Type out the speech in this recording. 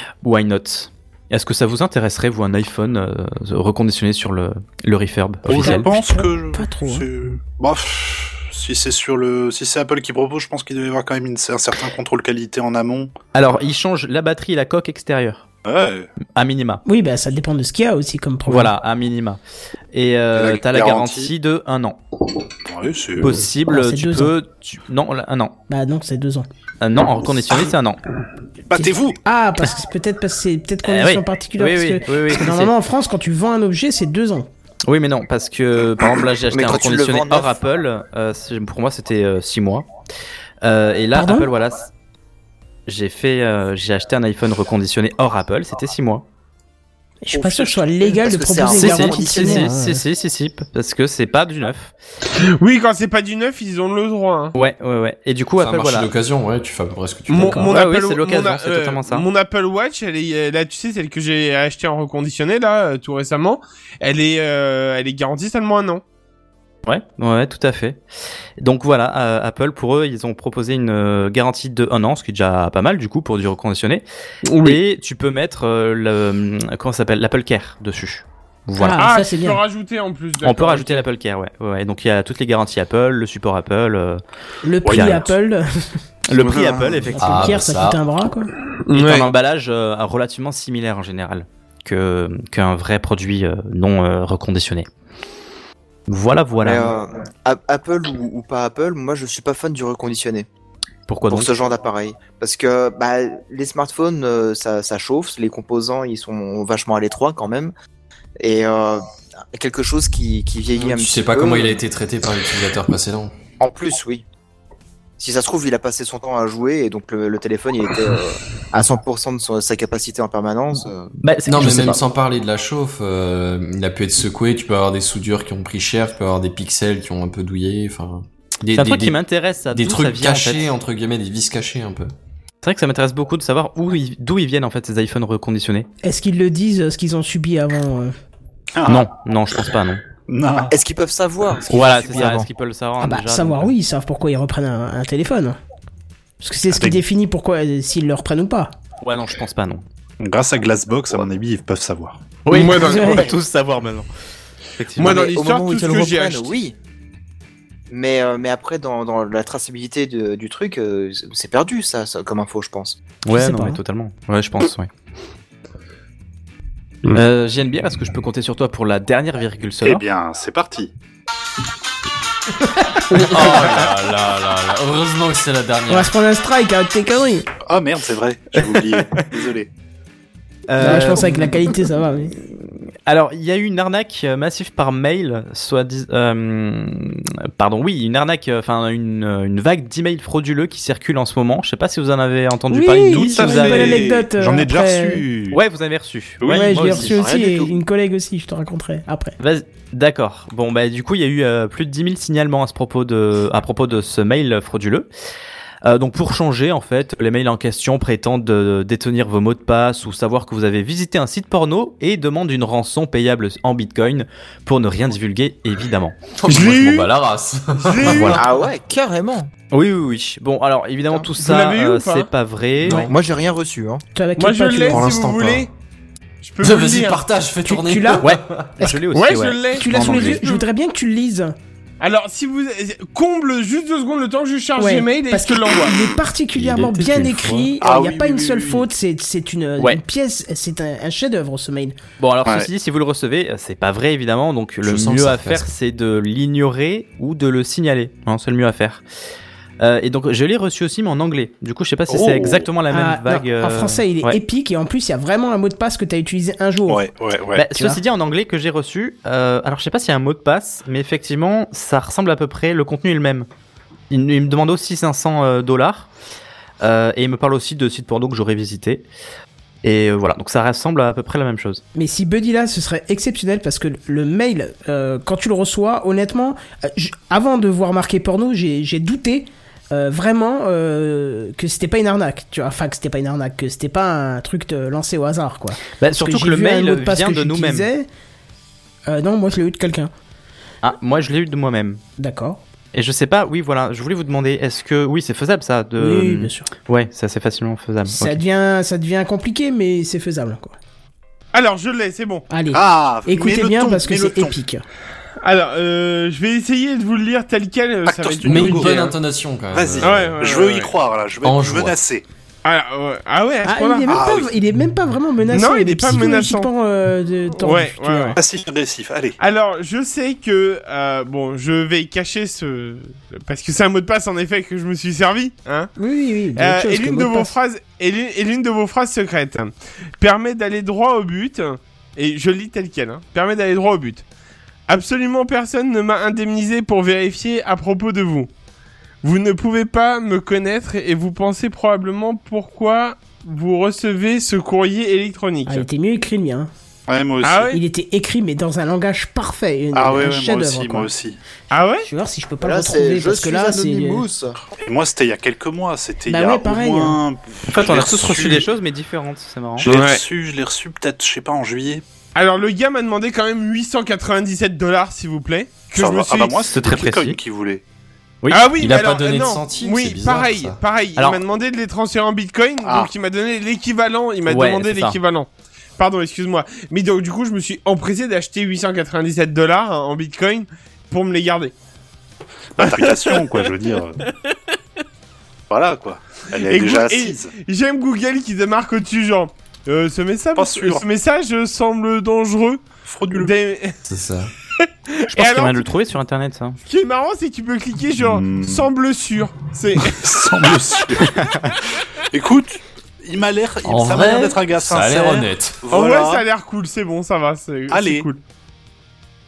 Why not Est-ce que ça vous intéresserait, vous, un iPhone euh, reconditionné sur le, le refurb Oh, je officiel pense Pas- que. pas trop, hein. c'est- Bah, pff, si c'est sur le, si c'est Apple qui propose, je pense qu'il doit y avoir quand même une- un certain contrôle qualité en amont. Alors, il change la batterie et la coque extérieure, Ouais. à minima. Oui, bah ça dépend de ce qu'il y a aussi comme problème. Voilà, à minima. Et euh, Et la t'as la garantie garantie de un an. Ouais, c'est. Possible, Ah, c'est tu deux peux... tu- Non, là, un an. Bah donc c'est deux ans. Un an en reconditionné, c'est un an. Battez-vous. Ah, parce que c'est peut-être parce que c'est peut-être Eh oui. condition Oui, particulière. oui, parce que- oui. oui, parce que c'est- normalement en France, quand tu vends un objet, c'est deux ans. oui, mais non, parce que, par exemple, là, j'ai acheté Mais un quand tu le reconditionné vends neuf- hors Apple. euh, c'est- pour moi, c'était 6 mois. Euh, et là, Pardon Apple, voilà. c'est- J'ai fait, euh, j'ai acheté un iPhone reconditionné hors Apple, c'était 6 mois. Je suis Oh, pas sûr putain, que ce soit légal de parce que c'est un- proposer Si, une Ah, C'est- garantie si, de si, six mois, si, hein. si, si, si, si, parce que c'est pas du neuf. Oui, quand c'est pas du neuf, ils ont le droit. hein. Ouais, ouais, ouais. Et du coup, C'est un Apple, marché voilà. d'occasion, ouais, tu fais à peu près ce que tu veux. Mon, D'accord. mon Ouais, oui, Apple, c'est l'occasion, mon a- euh, c'est totalement ça. Mon Apple Watch, elle est là, tu sais, celle que j'ai achetée en reconditionné là, euh, tout récemment, elle est, euh, elle est garantie seulement un an. Ouais, ouais, tout à fait. Donc voilà, euh, Apple, pour eux, ils ont proposé une euh, garantie de un an, ce qui est déjà pas mal, du coup, pour du reconditionné. Et tu peux mettre euh, le, comment ça s'appelle, l'Apple Care dessus. Voilà. Ah, Ah, ça, tu c'est peux bien. rajouter en plus. On peut d'accord. rajouter l'Apple Care, ouais. ouais. Donc il y a toutes les garanties Apple, le support Apple, euh, Le prix Ouais, Apple, le prix Ah. Apple, parce effectivement. Ah, que Pierre, bah, ça, ça. coûte un bras quoi. Et Ouais. un emballage euh, relativement similaire en général que qu'un vrai produit euh, non euh, reconditionné. Voilà, voilà. Mais, euh, A- Apple ou, ou pas Apple, moi je suis pas fan du reconditionné Pourquoi pour donc ce genre d'appareil. Parce que bah, les smartphones, euh, ça, ça chauffe, les composants ils sont vachement à l'étroit quand même. Et euh, quelque chose qui, qui vieillit un Tu petit sais pas peu- comment il a été traité par l'utilisateur précédent. En plus, oui. Si ça se trouve, il a passé son temps à jouer et donc le, le téléphone il était euh, à 100% de son- sa capacité en permanence. euh. Bah, c'est- Non, je mais sais même pas. sans parler de la chauffe, euh, il a pu être secoué, tu peux avoir des soudures qui ont pris cher, tu peux avoir des pixels qui ont un peu douillé, enfin... Des, C'est un des- truc des- qui m'intéresse, ça. des d'où ça trucs vient, en fait. cachés, entre guillemets, des vis cachées un peu. C'est vrai que ça m'intéresse beaucoup de savoir où ils- d'où ils viennent en fait ces iPhones reconditionnés. Est-ce qu'ils le disent euh, ce qu'ils ont subi avant euh Ah. Non, non, je pense pas, non. Non. Est-ce qu'ils peuvent savoir ce qu'ils Voilà, ont c'est subi ça. avant Est-ce qu'ils peuvent le savoir Ah bah déjà, savoir donc, euh. oui, ils savent pourquoi ils reprennent un, un téléphone. Parce Ah, que c'est ce qui Avec- définit pourquoi euh, s'ils le reprennent ou pas. euh, Ouais, non, je pense pas, non. Grâce à Glassbox, à mon avis, ils peuvent savoir. Oui, Moi, dans- Ouais. on va tous savoir maintenant. Effectivement. Moi, Non, dans mais au l'histoire, moment tout où ils te ce le que j'ai reprennent, acheté- Oui. Mais, euh, mais après, dans, dans la traçabilité de- du truc, euh, c'est perdu, ça, ça, comme info, je pense. je Ouais, sais non, pas. mais totalement. Ouais, je pense, ouais. Mm. Euh, JNBR, est-ce que je peux compter sur toi pour la dernière virgule Eh sonore bien, c'est parti. Oh là là là là, heureusement que c'est la On va dernière. se prendre un strike, arrête tes conneries. Ah merde, c'est vrai. J'avais oublié. Désolé. Euh, Ouais, Eh je pense avec la qualité ça va. Mais... Alors, il y a eu une arnaque euh, massive par mail, soit dis- euh, pardon, oui, une arnaque, euh, enfin une, euh, une vague d'emails frauduleux qui circule en ce moment. Je sais pas si vous en avez entendu Oui, parler. tout ni si à vous fait. avez- Bonne anecdote, euh, J'en ai déjà après- reçu. Ouais, vous avez reçu. Oui, ouais, je moi l'ai reçu aussi. aussi Rien du et tout. une collègue aussi, je te raconterai après. Vas- D'accord. Bon, bah, du coup, il y a eu euh, plus de 10 000 signalements à ce propos de, à propos de ce mail frauduleux. Euh, donc, pour changer, en fait, les mails en question prétendent euh, détenir vos mots de passe ou savoir que vous avez visité un site porno et demandent une rançon payable en bitcoin pour ne rien divulguer, évidemment. Oh, Je moi, l'ai je eu. m'en bats la race. Ah ouais, carrément. Oui, oui, oui. Bon, alors, évidemment, tout Vous ça, l'avez eu euh, ou pas c'est pas vrai. Non. Moi, j'ai rien reçu. Hein. Tu as la Moi, quête je pas, tu l'ai l'as- Pour si l'instant, vous pas. voulez. Je peux vous le Vas-y, dire. partage, fais Tu- tourner. tu l'as Ouais, je l'ai aussi, Ouais, ouais. je l'ai. Tu l'as En sous les anglais. yeux Je voudrais bien que tu le lises. Alors, si vous comble juste deux secondes le temps que je charge Ouais, Gmail et parce je te que- l'envoie. Il est particulièrement Il était bien une écrit. Euh, fois. Il n'y Ah a oui, pas oui, une oui, seule oui. faute. C'est c'est une, Ouais. une pièce. C'est un, un chef-d'œuvre, ce mail. Bon, alors Ouais. ceci dit, si vous le recevez, euh, c'est pas vrai évidemment, donc Je le sens que mieux ça à fait faire, c'est de l'ignorer ou de le signaler. Hein, c'est le mieux à faire. Euh, et donc, je l'ai reçu aussi, mais en anglais. Du coup, je sais pas si Oh. c'est exactement la même Ah, vague. non, En euh, français, il est ouais. épique et en plus, il y a vraiment un mot de passe que tu as utilisé un jour. Ouais, ouais, ouais. Bah, tu vois. ceci dit, en anglais que j'ai reçu, euh, alors je sais pas s'il y a un mot de passe, mais effectivement, ça ressemble à peu près, le contenu est le même. Il, il me demande aussi 500 euh, dollars, euh, et il me parle aussi de sites porno que j'aurais visité. Et euh, voilà, donc ça ressemble à, à peu près la même chose. Mais si Buddy là, ce serait exceptionnel parce que le mail, euh, quand tu le reçois, honnêtement, euh, j- avant de voir marqué porno, j'ai j'ai douté euh, vraiment euh, que c'était pas une arnaque. Tu vois, enfin que c'était pas une arnaque, que c'était pas un truc de lancé au hasard, quoi. Parce Bah, surtout que, j'ai le vu un mail mot de passe vient que de nous-mêmes. j'utilisais. Euh, non, moi je l'ai eu de quelqu'un. Ah, moi je l'ai eu de moi-même. D'accord. Et je sais pas, oui, voilà, je voulais vous demander, est-ce que, oui, c'est faisable ça de... oui, bien sûr. Ouais, c'est assez facilement faisable. Ça ok. devient, ça devient compliqué, mais c'est faisable, quoi. Alors, je l'ai, c'est bon. Allez. Ah, mets Écoutez le bien ton, parce que mets le c'est ton. épique. Alors, euh, je vais essayer de vous le lire tel quel. euh, Ça Actos va être Mais Bingo. Ah, une compliqué, bonne hein. intonation quand même. Vas-y. Euh, Ouais, ouais. Je veux y croire là, je veux En être joie. menacé. Ah ouais, ah ouais, à ce Ah, point-là. il est, même Ah, pas, oui. il est même pas vraiment menaçant. Non, il est pas psychologiquement, euh, de- tendu, Ouais, tu ouais, vois. ouais. Passif agressif, allez. Alors, je sais que euh, bon, je vais cacher ce parce que c'est un mot de passe en effet que je me suis servi, hein. Oui, oui, oui. il y a Euh, autre chose et que l'une mot de de vos passe. phrases et l'une- et l'une de vos phrases secrètes hein, permet d'aller droit au but et je lis tel quel hein, permet d'aller droit au but. Absolument personne ne m'a indemnisé pour vérifier à propos de vous. Vous ne pouvez pas me connaître et vous pensez probablement pourquoi vous recevez ce courrier électronique. Ah, il était mieux écrit le mien. hein. Ouais, moi aussi. Ah ouais Il était écrit, mais dans un langage parfait. une- Ah un ouais, ouais, moi chef-d'œuvre, aussi, quoi. moi aussi. Ah ouais Je vais voir si je peux pas Là, le retrouver c'est je parce que suis là, c'est. Anonymous. Et moi, c'était il y a quelques mois, c'était Bah il y a ouais, pareil, au moins... En fait, Je on l'ai a tous reçu des choses, mais différentes, c'est marrant. Je l'ai Ouais. reçu, je l'ai reçu peut-être, je sais pas, en juillet. Alors le gars m'a demandé quand même 897 dollars s'il vous plaît. Que Ça je me va. suis... Ah bah moi, C'est c'était très Bitcoin précis. qui voulait. Oui, Ah oui, il mais a alors, pas donné euh, de non. centimes, Oui, c'est bizarre, pareil, ça. pareil. Alors- Il m'a demandé de les transférer en bitcoin, Ah. donc il m'a donné l'équivalent. Il m'a Ouais, demandé c'est ça. l'équivalent. Pardon, excuse-moi. Mais donc, du coup, je me suis empressé d'acheter 897 dollars hein, en bitcoin pour me les garder. L'application, quoi, je veux dire. Voilà, quoi. Elle est Écoute, déjà et- assise. J'aime Google qui démarque au-dessus, genre. euh, ce, message, Pas sûr. ce message euh, semble dangereux. Frauduleux. Des- C'est ça. Je Et pense qu'il y a alors, moyen de le trouver sur internet, ça. ce qui est marrant, c'est que tu peux cliquer genre Hmm. semble sûr. C'est Semble sûr. Écoute, il m'a l'air... il- En Ça m'a vrai, l'air d'être un gars ça a sincère. l'air honnête. en vrai, Voilà. ça a l'air cool. C'est bon, ça va. C'est c'est Allez. cool.